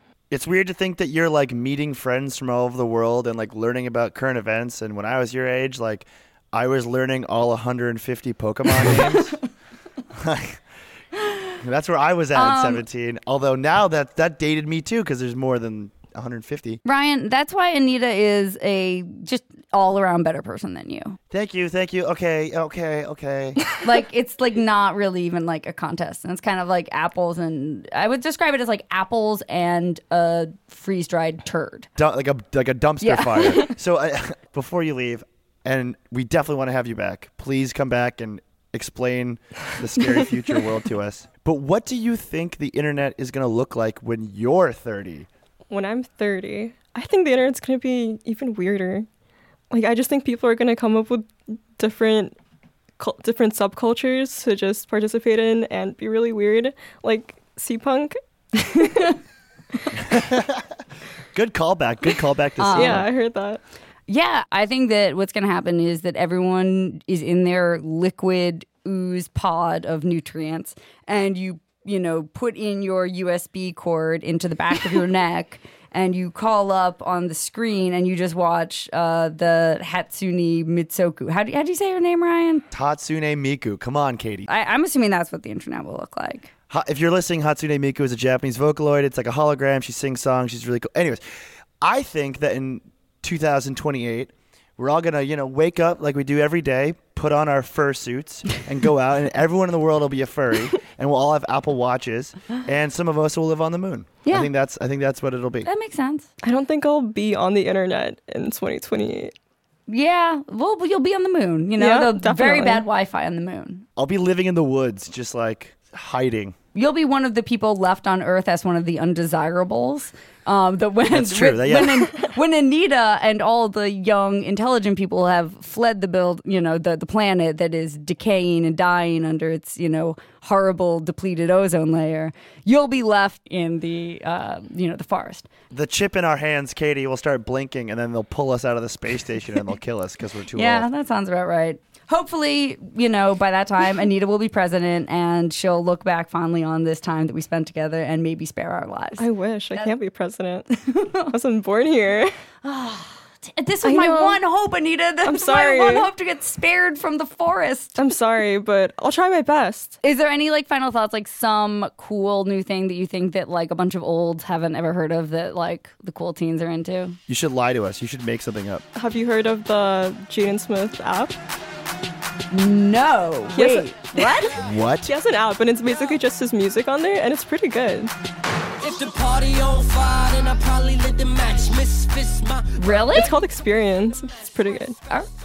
It's weird to think that you're like meeting friends from all over the world and like learning about current events. And when I was your age, like I was learning all 150 Pokemon names. Like, That's where I was at Um, at 17. Although now that that dated me too because there's more than 150. Ryan, that's why Anita is a just all around better person than you. Thank you, thank you. Okay, okay, okay. Like it's like not really even like a contest. And it's kind of like apples and I would describe it as like apples and a freeze dried turd. du- like a like a dumpster Yeah. fire. So I, before you leave, and we definitely want to have you back. Please come back and explain the scary future world to us. But what do you think the internet is going to look like when you're 30? when I'm 30, I think the internet's going to be even weirder. Like I just think people are going to come up with different cul- different subcultures to just participate in and be really weird, like C punk. Good callback. Good callback to see. Uh, yeah, I heard that. Yeah, I think that what's going to happen is that everyone is in their liquid ooze pod of nutrients, and you, you know, put in your USB cord into the back of your neck, and you call up on the screen, and you just watch uh, the Hatsune Mitsoku. How do, how do you say her name, Ryan? Hatsune Miku. Come on, Katie. I, I'm assuming that's what the internet will look like. Ha- if you're listening, Hatsune Miku is a Japanese vocaloid. It's like a hologram. She sings songs. She's really cool. Anyways, I think that in 2028, we're all gonna, you know, wake up like we do every day, put on our fur suits, and go out, and everyone in the world will be a furry, and we'll all have Apple watches, and some of us will live on the moon. Yeah. I think that's I think that's what it'll be. That makes sense. I don't think I'll be on the internet in 2028. Yeah, well, you'll be on the moon. You know, Yeah, the very definitely. bad Wi-Fi on the moon. I'll be living in the woods, just like hiding. you'll be one of the people left on Earth as one of the undesirables. Um, that when That's true, that- yeah. when, when Anita and all the young intelligent people have fled the build, you know, the the planet that is decaying and dying under its you know horrible depleted ozone layer, you'll be left in the uh, you know the forest. The chip in our hands, Katie, will start blinking, and then they'll pull us out of the space station and they'll kill us because we're too Yeah, old. that sounds about right. Hopefully, you know, by that time, Anita will be president and she'll look back fondly only on this time that we spent together and maybe spare our lives. I wish I can't be president. I wasn't born here. this was I my know. one hope, Anita. That I'm was sorry. My one hope to get spared from the forest. I'm sorry, but I'll try my best. Is there any like final thoughts, like some cool new thing that you think that like a bunch of olds haven't ever heard of that like the cool teens are into? You should lie to us. You should make something up. Have you heard of the Jaden Smith app? No. Yes. Wait. What? What? He has an app, and it's basically just his music on there, and it's pretty good. If the party on fire, then I probably lit the match. Misfits, my really? It's called Experience. It's pretty good.